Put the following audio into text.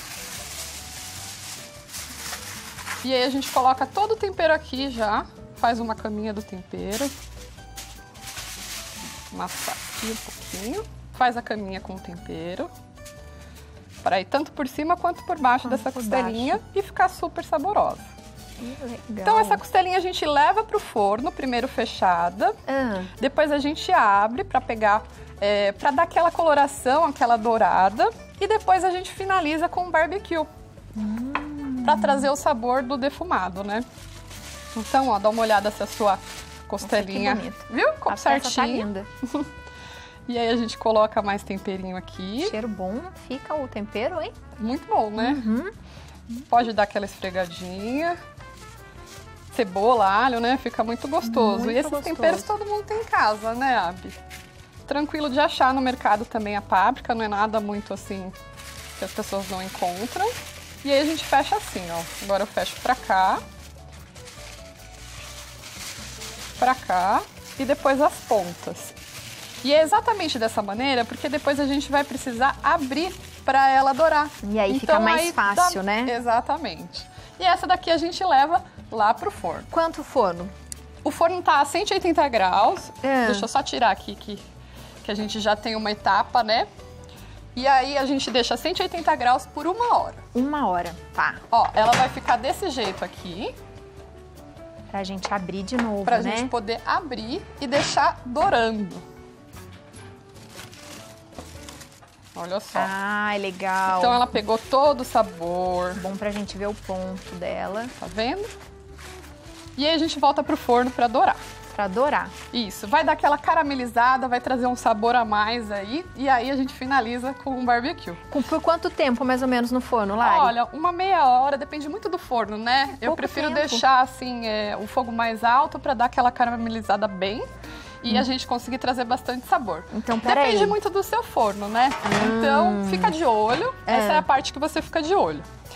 E aí a gente coloca todo o tempero aqui já. Faz uma caminha do tempero. Amassar aqui um pouquinho. Faz a caminha com o tempero. Para ir tanto por cima quanto por baixo dessa por costelinha e ficar super saborosa. Então essa costelinha a gente leva pro forno, primeiro fechada, Ah. depois a gente abre para pegar, é, para dar aquela coloração, aquela dourada, e depois a gente finaliza com barbecue, para trazer o sabor do defumado, né? Então, ó, dá uma olhada se a sua costelinha, bonito. viu? A Como tá certinho. linda. E aí a gente coloca mais temperinho aqui, Cheiro bom fica o tempero, hein? muito bom, né? Uhum. Pode dar aquela esfregadinha. Cebola, alho, né? Fica muito gostoso. Muito e esses gostoso. temperos todo mundo tem em casa, né, Abi? Tranquilo de achar no mercado também a páprica, não é nada muito assim que as pessoas não encontram. E aí a gente fecha assim, ó. Agora eu fecho pra cá. Pra cá. E depois as pontas. E é exatamente dessa maneira, porque depois a gente vai precisar abrir pra ela dourar. E aí fica mais dá- fácil, né? Exatamente. E essa daqui a gente leva lá pro forno. Quanto forno? O forno tá a 180 graus. É. Deixa eu só tirar aqui que, que a gente já tem uma etapa, né? E aí a gente deixa 180 graus por uma hora. Uma hora, tá. Ó, ela vai ficar desse jeito aqui, Pra gente abrir de novo, pra né? gente poder abrir e deixar dourando. Olha só. Ah, legal. Então ela pegou todo o sabor, Bom pra gente ver o ponto dela, tá vendo? E aí a gente volta pro forno para dourar. pra dourar. Isso, vai dar aquela caramelizada, vai trazer um sabor a mais aí, e aí a gente finaliza com um barbecue. Com- Por quanto tempo, mais ou menos, no forno, Lari? Olha, uma meia hora, depende muito do forno, né? Eu Pouco prefiro tempo. deixar assim é, o fogo mais alto para dar aquela caramelizada bem e a gente conseguir trazer bastante sabor. Então, peraí. Depende muito do seu forno, né? Então, fica de olho. Essa é a parte que você fica de olho.